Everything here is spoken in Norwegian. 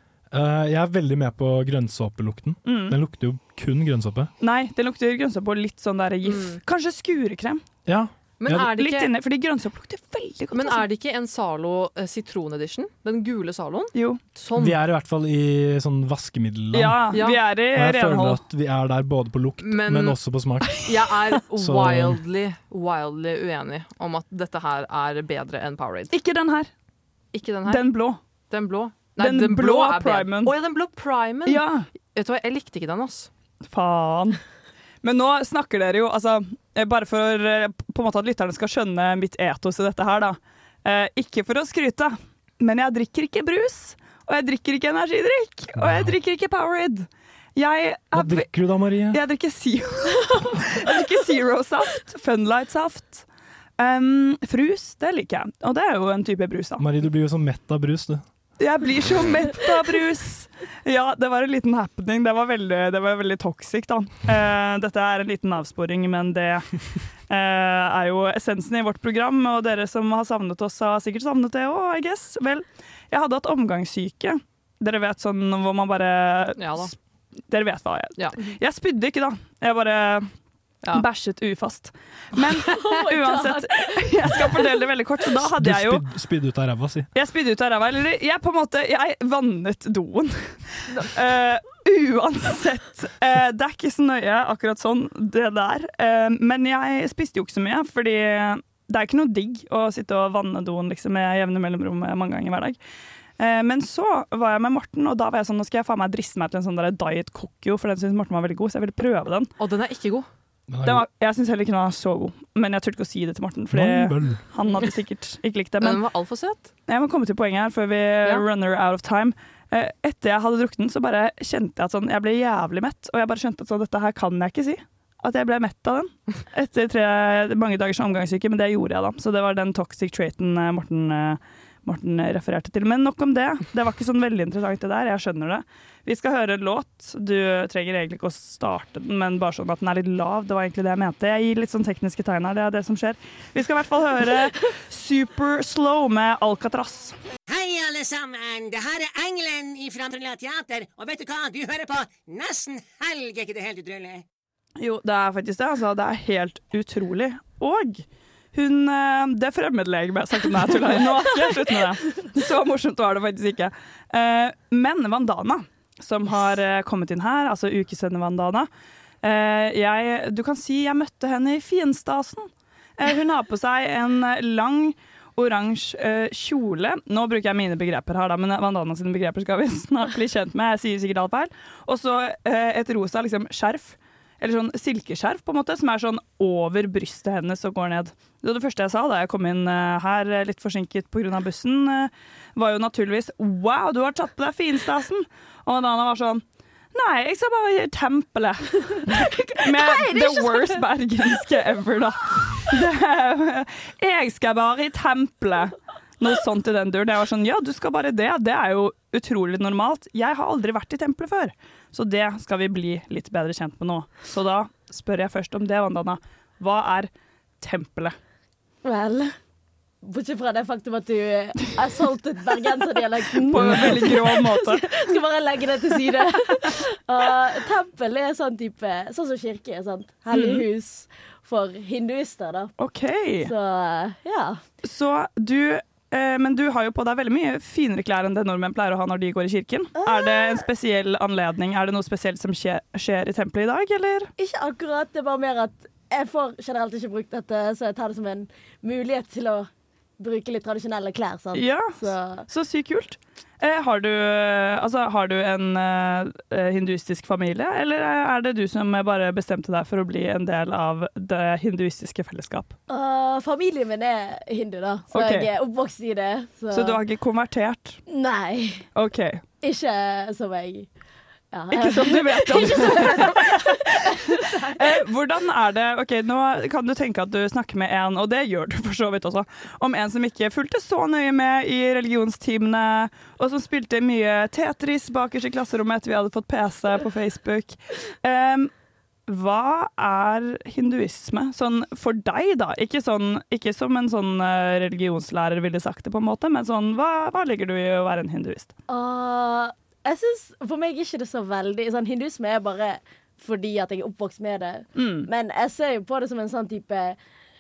Eh, jeg er veldig med på grønnsåpelukten. Mm. Den lukter jo kun grønnsåpe. Nei, det lukter grønnsåpe og litt sånn der gif. Kanskje skurekrem. Ja. Men ja, Mm. er det Litt ikke- inne, fordi grønnsåpe lukter veldig godt. altså. Men er det ikke en Zalo eh, sitron-edition? Den gule Zaloen? Jo. Sånn. Vi er i hvert fall i sånn vaskemiddelland. Ja, vi er i Og jeg føler renhold. at vi er der både på lukt, Men- men, også på smak. Jeg er Så- wildly, wildly uenig om at dette her er bedre enn Powerade. Ikke den her. Ikke den her. Den blå. Den blå. Den blå er bedre. primen. Å ja, den blå primen. Ja. Vet du hva, jeg likte ikke den, ass. Faen. Men nå snakker dere jo, altså, eh, bare for eh, på en måte at lytterne skal skjønne mitt etos i dette her, da. Eh, ikke for å skryte, men jeg drikker ikke brus, og jeg drikker ikke energidrikk, og jeg drikker ikke Powerade. Jeg, Hva er- drikker du da, Marie? jeg drikker Zero. jeg drikker Zero-saft, Funlight-saft. Um, frus, det liker jeg. Og det er jo en type brus, da. Marie, du blir jo sånn mett av brus, du. Jeg blir så mett av brus. Ja, det var en liten happening. Det var veldig, det var veldig toxic, da. Eh, dette er en liten avsporing, men det eh, er jo essensen i vårt program. Og dere som har savnet oss, har sikkert savnet det òg, I guess. Vel, jeg hadde hatt omgangssyke. Dere vet sånn hvor man bare Ja da. Dere vet hva jeg Ja. Jeg spydde ikke, da. Jeg bare bæsjet ufast. Men Oh uansett, jeg skal fordele det veldig kort, så da Du hadde jeg jo spyd- spydde ut av ræva si. jeg spydde ut av ræva. Eller jeg på en måte Jeg vannet doen. Eh, uansett. eh, det er ikke så nøye akkurat sånn, det der. Eh, men jeg spiste jo ikke så mye, fordi det er ikke noe digg å sitte og vanne doen liksom, med jevne mellomrom eh, mange ganger hver dag. Eh, Men så var jeg med Morten, og da var jeg sånn, nå skal jeg faen meg driste meg til en sånn der Diet Coco, for den syns Morten var veldig god, så jeg ville prøve den. Og den er ikke god. Den var, jeg syns heller ikke den var så god, men jeg turte ikke å si det til Morten, fordi Mangel. han hadde sikkert ikke likt det. Den Men var altfor søt. jeg må komme til poenget her før vi runner out of time. Eh, Etter jeg hadde drukket den, så bare kjente jeg at sånn, jeg ble jævlig mett. Og jeg bare skjønte at sånn, dette her kan jeg ikke si. At jeg ble mett av den. Etter tre, mange dagers omgangssyke, men det gjorde jeg da. Så det var den toxic traiten eh, Morten, eh, Morten eh, refererte til. Men nok om det. Det var ikke sånn veldig interessant det der, jeg skjønner det. Vi skal høre en låt. Du trenger egentlig ikke å starte den, men bare sånn at den er litt lav. Det var egentlig det jeg mente. Jeg gir litt sånn tekniske tegn her, det er det som skjer. Vi skal i hvert fall høre Super Slow med Alcatraz. Hei, alle sammen! Det her er Engelen i Framtida Teater, og vet du hva? Du hører på Nesten Helg, er ikke det helt utrolig? Jo, det er faktisk det. Altså, det er helt utrolig. Og hun eh, Det fremmedlegemet jeg snakket om, nei, jeg tuller. Nå skal jeg slutte med det. Så morsomt var det faktisk ikke. Eh, Men Vandana, som har eh, kommet inn her, altså ukesendende Vandana eh, jeg, Du kan si jeg møtte henne i Fienstasen. Eh, Hun har på seg en eh, lang oransje eh, kjole. Nå bruker jeg mine begreper her, da, men Vandana sine begreper skal vi snart bli kjent med. Jeg sier sikkert alt feil. Og så eh, et rosa liksom, skjerf. Eller sånn silkeskjerf, på en måte, som er sånn over brystet hennes og går ned. Det, var det første jeg sa da jeg kom inn eh, her, eh, litt forsinket pga. bussen, eh, var jo naturligvis 'wow, du har tatt på deg finstasen'. Og Vandana var sånn Nei, jeg skal bare i tempelet. Med Nei, det er the ikke worst sant. bergenske ever, da. Det, er- jeg skal bare i tempelet. Noe sånt i den duren. Jeg var sånn, ja, du skal bare det. Det er jo utrolig normalt. Jeg har aldri vært i tempelet før. Så det skal vi bli litt bedre kjent med nå. Så da spør jeg først om det, Vandana. Hva er tempelet? Vel Bortsett fra det faktum at du eh, assaultet bergenserdialekten. På en veldig grov måte. Skal bare legge det til side. Og tempel er sånn type Sånn som kirke er, sant. Hellig Mhm. hus for hinduister, da. OK. Så eh, ja. Så du eh, men du har jo på deg veldig mye finere klær enn det nordmenn pleier å ha når de går i kirken. Er det en spesiell anledning? Er det noe spesielt som skje, skjer i tempelet i dag, eller? Ikke akkurat, det er bare mer at jeg får generelt ikke brukt dette, så jeg tar det som en mulighet til å bruke litt tradisjonelle klær, sant. Ja, Så så, sykt kult. Eh, har, du, eh, altså, har du en eh, hinduistisk familie, eller eh, er det du som bare bestemte deg for å bli en del av det hinduistiske fellesskap? og familien min er hindu, da, så Ok. jeg er oppvokst i det. Så, Så du har ikke konvertert? Nei. OK. Ikke som jeg ja, Ikke som du vet om. Ikke som jeg vet om. Eh, hvordan er det Ok, nå kan du tenke at du snakker med en, og det gjør du for så vidt også, om en som ikke fulgte så nøye med i religionstimene, og som spilte mye Tetris bakerst i klasserommet etter vi hadde fått PC på Facebook. Em, hva er hinduisme sånn for deg, da? Ikke, sånn, ikke som en sånn eh, religionslærer ville sagt det, på en måte, men sånn hva, hva ligger du i å være en hinduist? Og Ah, jeg synes, For meg er ikke det så veldig sånn, Hinduisme er bare fordi at jeg er oppvokst med det. Mm. Men jeg ser jo på det som en sånn type